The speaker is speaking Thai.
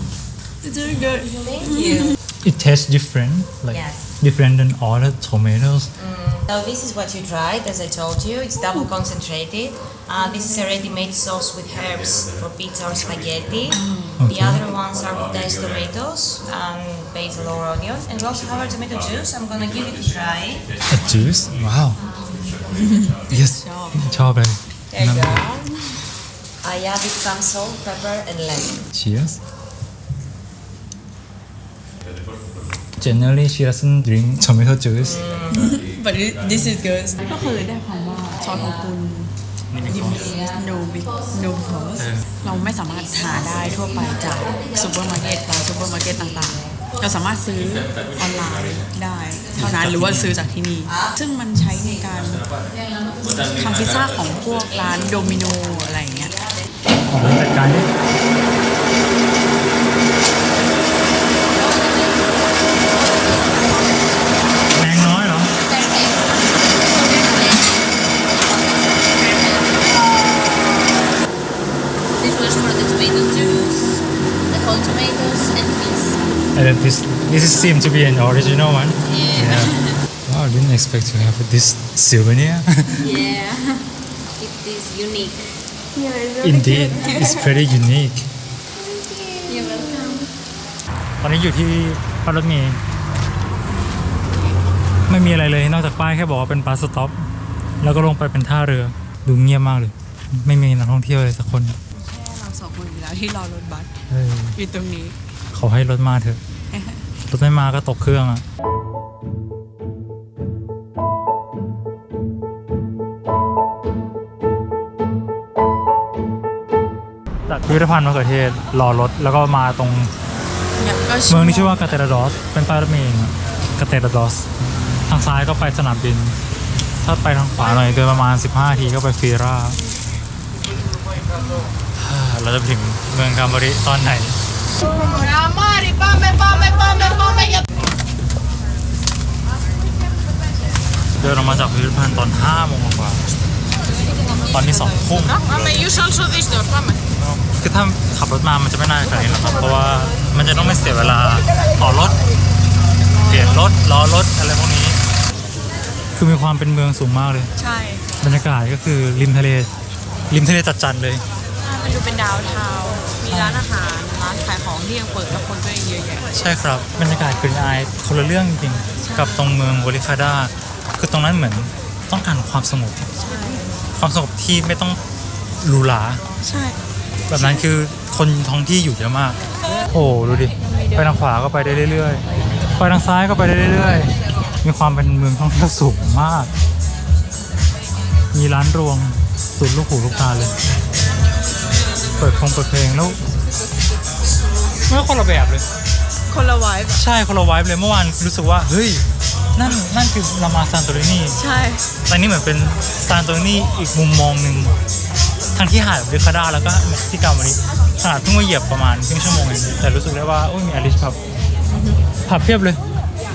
It's very good Thank mm. you. It tastes different like Yes. different than other tomatoes mm. So this is what you tried, as I told you. It's double mm. concentrated. Uh, this is a ready-made sauce with herbs for pizza or spaghetti. The other ones are with diced tomatoes. Um, basil or onion. And we also have our tomato juice. I'm gonna give you to try. a juice wow yes ชอบเลย There you go. I added some salt, pepper, and lemon. Cheers. Generally, she doesn't drink tomato juice. but this is good ก็คือได้ความว่าซอสของคุณยิม no big no because เราไม่สามารถหาได้ทั่วไปจากซูเปอร์มาร์เก็ตร้านซูเปอร์มาร์เก็ตต่างๆ เราสามารถซื้อออนไลน์ได้เท่านั้นหรือว่าซื้อจากที่นี่ ซึ่งมันใช้ในการทำพิซซ่าของพวกร้านโดมิโนอะไรอย่างเงี้ยของจัดการดิแรงน้อยเหรอ This was for the tomato juice, the whole tomatoes, and this. And then this this is seem to be an original one. Yeah. Wow, I didn't expect to have this souvenir. Yeah. It is unique. Indeed, it's pretty unique. You're welcome. ตอนนี้อยู่ที่ป้ายรถเมล์ไม่มีอะไรเลยนอกจากป้ายแค่บอกว่าเป็นบัสสต็อปแล้วก็ลงไปเป็นท่าเรือดูเงียบมากเลย ไม่มีนักท่องเที่ยวเลยสักคนแค่เราสองคนอยู่แล้วที่รอรถบัสเอออยู่ตรงนี้ เขาให้รถมาเถอะ รถไม่มาก็ตกเครื่องอะจากพิพิธภัณฑ์มะเขือเทศรอรถแล้วก็มาตรงเนี่ยก็เมืองที่ชื่อว่ากาเตราดอส เป็นป้ายรถเมล์เองอะกาเตดอส ทางซ้ายก็ไปสนามบิน ถ้าไปทางขวาหน่อยเดินประมาณ 15นาทีก็ไปฟีราฮ่าเราจะไปถึงเมืองกามบริตอนไหน เดินออกมาจากพิพิธภัณฑ์ตอน5โมงกว่า ตอนนี้2ทุ่มคือถ้าขับรถมามันจะไม่น่าขนาดนี้หรอกครับ เพราะว่ามันจะต้องไม่เสียเวลาต่อรถ เปลี่ยนรถล้อรถอะไรพวกนี้ คือมีความเป็นเมืองสูงมากเลย ใช่ บรรยากาศก็คือริมทะเล ริมทะเลจัดจันเลย มันดูเป็นดาวเทาวน์มีร้านอาหารร้านขายของที่ยังเปิดแล้วคนก็ยังเยอะแยะใช่ครับบรรยากาศกรีนไอคนละเรื่องจริงๆกับตรงเมืองโบริคาดาคือตรงนั้นเหมือนต้องการความสงบความสงบที่ไม่ต้องหรูหราใช่ แบบนั้นคือคนท้องที่อยู่เยอะมาก โอ้โหดูดิ ไปทางขวาก็ไปได้เรื่อยๆ ไปทางซ้ายก็ไปได้เรื่อยๆ มีความเป็นเมืองท่องเที่ยวสูงมาก มีร้านรวงสุดลูกหูลูกตาเลย เปิดคงเปิดเพลงแล้ว ไม่คนละแบบเลย คนละไวบ์ใช่คนละไวบ์เลยเมื่อวานรู้สึกว่าเฮ้ยนั่นนั่นคือรามาซานโตรินีใช่ตอนนี้เหมือนเป็นซานโตรินีอีกมุมมองหนึ่งทั้งที่หาดเดคาดาแล้วก็ที่เกาวันนี้ขนาดเพิ่งมาเหยียบประมาณครึ่งชั่วโมงเองแต่รู้สึกได้ว่าโอ้ยมีอลิชพับผับเพียบเลย